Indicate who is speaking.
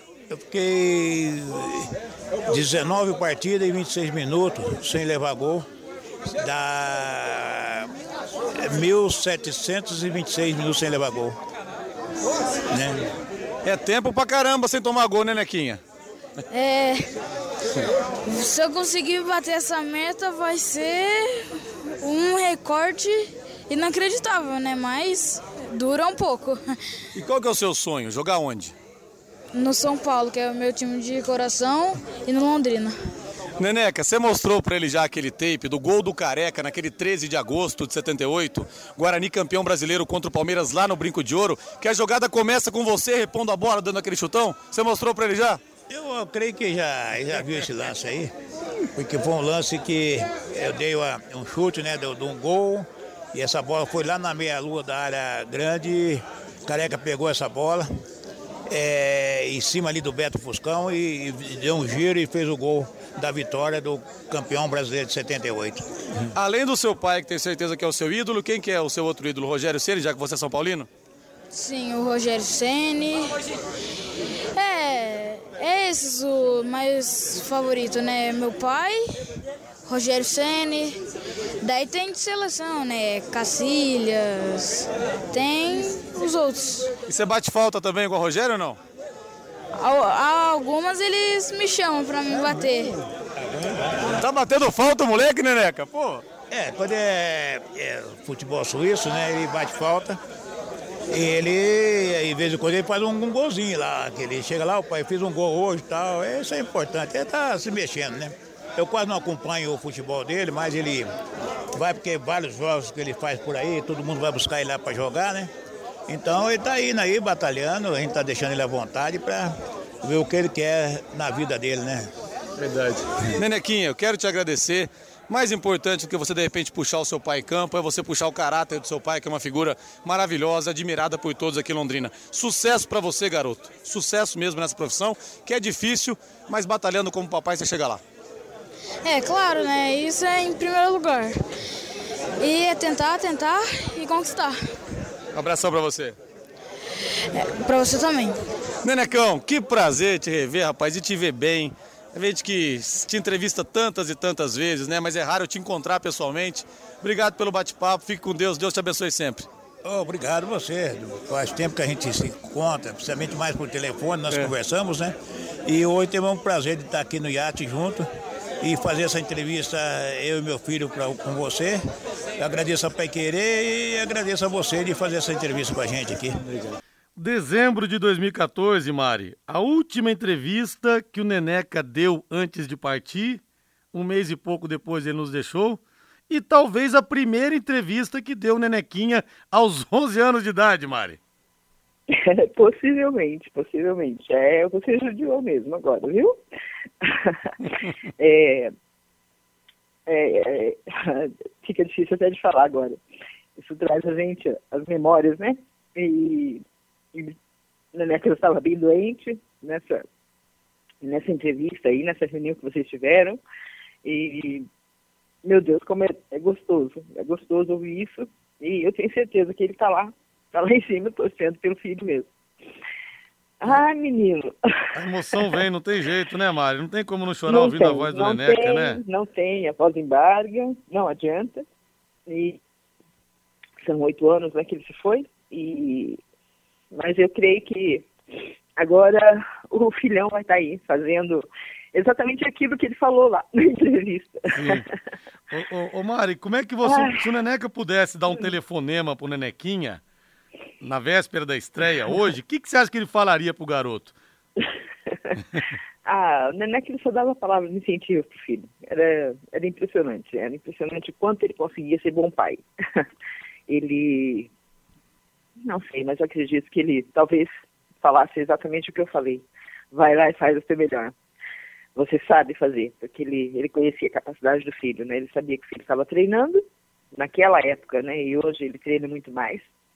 Speaker 1: Eu fiquei 19 partidas e 26 minutos sem levar gol. Dá 1.726 minutos sem levar gol.
Speaker 2: Né? É tempo pra caramba sem tomar gol, né, Nequinha?
Speaker 3: É. Se eu conseguir bater essa meta, vai ser um recorde inacreditável, né? Mas dura um pouco.
Speaker 2: E qual que é o seu sonho? Jogar onde?
Speaker 3: No São Paulo, que é o meu time de coração, e no Londrina.
Speaker 2: Neneca, você mostrou para ele já aquele tape do gol do Careca naquele 13 de agosto de 78, Guarani campeão brasileiro contra o Palmeiras lá no Brinco de Ouro, que a jogada começa com você repondo a bola, dando aquele chutão? Você mostrou para ele já?
Speaker 1: Eu, eu, creio que já, já viu esse lance aí, porque foi um lance que eu dei uma, um chute, né, de, um gol, e essa bola foi lá na meia-lua da área grande, Careca pegou essa bola, é, em cima ali do Beto Fuscão e, e, deu um giro e fez o gol da vitória do campeão brasileiro de 78.
Speaker 2: Além do seu pai, que tem certeza que é o seu ídolo, quem que é o seu outro ídolo? Rogério Ceni, já que você é São Paulino?
Speaker 3: Sim, o Rogério Ceni. É, é esses o mais favorito, né? Meu pai, Rogério Ceni. Daí tem de seleção, né? Cacilhas, tem os outros.
Speaker 2: E você bate falta também com o Rogério ou não?
Speaker 3: Algumas eles me chamam pra me bater.
Speaker 2: Tá batendo falta o moleque, Neneca? Pô.
Speaker 1: É, quando é, é, futebol suíço, né? Ele bate falta. ele, em vez de quando, ele faz um, um golzinho lá, que ele chega lá, o pai fez um gol hoje e tal, isso é importante, ele tá se mexendo, né? Eu quase não acompanho o futebol dele, mas ele vai porque vários jogos que ele faz por aí, todo mundo vai buscar ele lá para jogar, né? Então ele tá indo aí, batalhando, a gente tá deixando ele à vontade para ver o que ele quer na vida dele, né?
Speaker 2: Verdade. Nenequinha, eu quero te agradecer. Mais importante do que você de repente puxar o seu pai em campo é você puxar o caráter do seu pai, que é uma figura maravilhosa, admirada por todos aqui em Londrina. Sucesso para você, garoto. Sucesso mesmo nessa profissão, que é difícil, mas batalhando como papai você chega lá.
Speaker 3: É, claro, né? Isso é em primeiro lugar. E é tentar, tentar e conquistar.
Speaker 2: Um abração para você.
Speaker 3: É, para você também.
Speaker 2: Nenecão, que prazer te rever, rapaz, e te ver bem. A gente que te entrevista tantas e tantas vezes, né? Mas é raro eu te encontrar pessoalmente. Obrigado pelo bate-papo, fique com Deus, Deus te abençoe sempre.
Speaker 1: Oh, obrigado você. Faz tempo que a gente se encontra, principalmente mais por telefone, nós é. conversamos, né? E hoje temos um prazer de estar aqui no iate junto e fazer essa entrevista, eu e meu filho, pra, com você. Eu agradeço a Pai Querer e agradeço a você de fazer essa entrevista com a gente aqui.
Speaker 4: Dezembro de 2014, Mari, a última entrevista que o Neneca deu antes de partir, um mês e pouco depois ele nos deixou, e talvez a primeira entrevista que deu o Nenequinha aos 11 anos de idade, Mari.
Speaker 5: possivelmente, possivelmente. É, você judiou mesmo agora, viu? é, é, é, fica difícil até de falar agora. Isso traz a gente as memórias, né? E, e na minha eu estava bem doente nessa, nessa entrevista aí, nessa reunião que vocês tiveram. E, meu Deus, como é, é gostoso. É gostoso ouvir isso. E eu tenho certeza que ele está lá Tá lá em cima torcendo pelo filho mesmo. Ai, menino.
Speaker 4: A emoção vem, não tem jeito, né, Mari? Não tem como não chorar não ouvindo tem, a voz do Neneca,
Speaker 5: tem,
Speaker 4: né?
Speaker 5: Não tem, a voz embarga, não adianta. E são oito anos né, que ele se foi. E... Mas eu creio que agora o filhão vai estar tá aí fazendo exatamente aquilo que ele falou lá na entrevista.
Speaker 4: Sim. Ô, ô, ô Mari, como é que você, Ai. se o Neneca pudesse dar um telefonema pro Nenequinha, na véspera da estreia, hoje, o que, que você acha que ele falaria pro garoto?
Speaker 5: ah, não é que ele só dava palavras de incentivo pro filho. Era, era impressionante. Era impressionante o quanto ele conseguia ser bom pai. ele. Não sei, mas eu acredito que ele talvez falasse exatamente o que eu falei. Vai lá e faz o seu melhor. Você sabe fazer, porque ele, ele conhecia a capacidade do filho, né? Ele sabia que o filho estava treinando naquela época, né? E hoje ele treina muito mais.